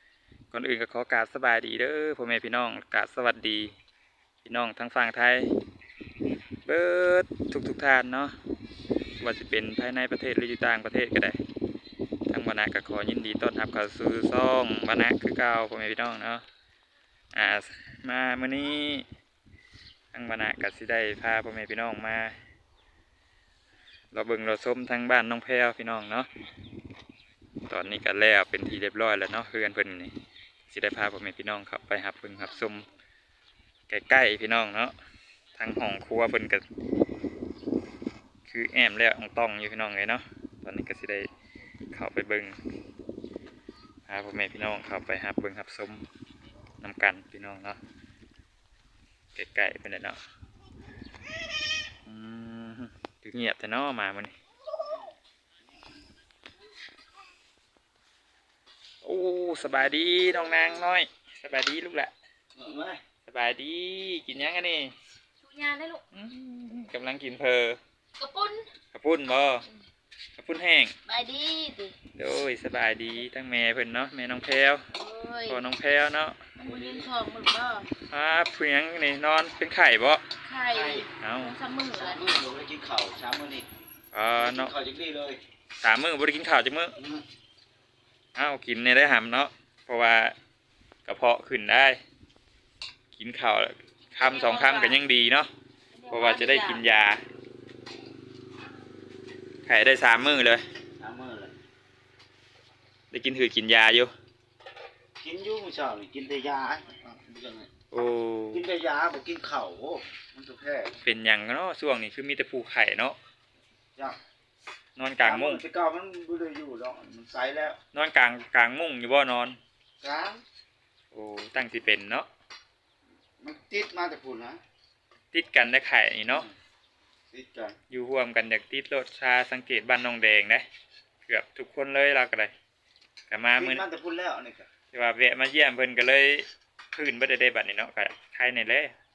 ก่อนอื่นก็ขอกราบสบายดีเด้อพ่อแม่พี่น้องกราบสวัสดี พี่น้องทั้งฝั่งไทย เบิดทุกทุกท่านเนาะว่าจะเป็นภายในประเทศหรืออยู่ต่างประเทศก็ได้ทางวนาก็ขอยินดีต้อนรับเข้าสู่ซ่องวนาคือเก่าพ่อแม่พี่น้องเนาะอ่ามามื้อนี้ทางวนาก็สิได้พาพ่อแม่พี่น้องมา เราเบิ่งเราส้มทั้งบ้านน้องแพรวพี่น้องเนาะตอนนี้ก็แล้วเป็นที่เรียบร้อยแล้วเนาะเพื่อนเพิ่อนนี่สิได้พาพ่อแม่พี่น้องครับไปหับเพิ่งหับส้มใกล้ๆพี่น้องเนาะทางห้องครัวเพิ่นก็คือแอมแล้วองต้องอยู่พี่น้องเลยเนาะตอนนี้ก็สิได้เข้าไปเบิ่งพาพ่อแม่พี่น้องเข้าไปหับเบิ่งหับส้มนำกันพี่น้องเนาะใกล้ๆเพิ่นน่ะเนาะ คือเงียบแต่เนาะมามื้อนี้โอ้สบายดีน้องนางน้อย สบายดีลูกแหละสบายดีกินยังกันนี่ชูยาได้ลูกอืมกำลังกินเพอกระปุ้นกระปุ้นบ่ กระปุ้นแห้งบายดีติโดยสบายดีทั้งแม่เพิ่นเนาะแม่น้องแพรวโอ้ยพ่อน้องแพรวเนาะมันยินทองมันบ่ครับเพียงนี่นอนเป็นไข่บ่ไข่เอ้าสามมือสาแล้มวมื้อเราไปกินข้าวสามมื้อนี่อ่ากินเนาะข้าวจักรีเลยสามมื้อบ่ได้กินข้าวจักมื้ออืมเอ้ากินเนี่ยได้หำเนาะเพราะว่ากระเพาะขึ้นได้ กินข้าวคำสองคำก็ยังดีเนาะเพราะว่าจะได้กินยา ไข่ได้สามมือเลย สามมื้อเลยได้กินถือกินยาอยู่ กินอยู่มื้อเช้านี่กินแต่ยาอะบ่จังไงโอ้กินแต่ยาบ่กินข้าวโอ้มันจะแพ้เป็นหยังเนาะช่วงนี้คือมีแต่ภูไข่เนาะจ้ะนอนกลางมุ้งแต่เก่ามันบ่ได้อยู่ดอกมันใสแล้ว นอนกลางกลางมุ้งอยู่บ่นอนกลางโอ้ตั้งสิเป็นเนาะมันติดมาแต่พุ่นนะติดกันได้ไข่นี่เนาะ ติดกันอยู่ร่วมกันอยากติดรถชาสังเกตบ้านน้องแดงนะเกือบทุกคนเลยเราก็ได้ก็มาติมื้อดมาแต่พุ่นแล้วนี่ก็ที่ว่าแวะมาเยี่ยมเพิ่นก็เลยพื้นบ่ได้ได้บัดนี้เนาะก็ไข่ในแล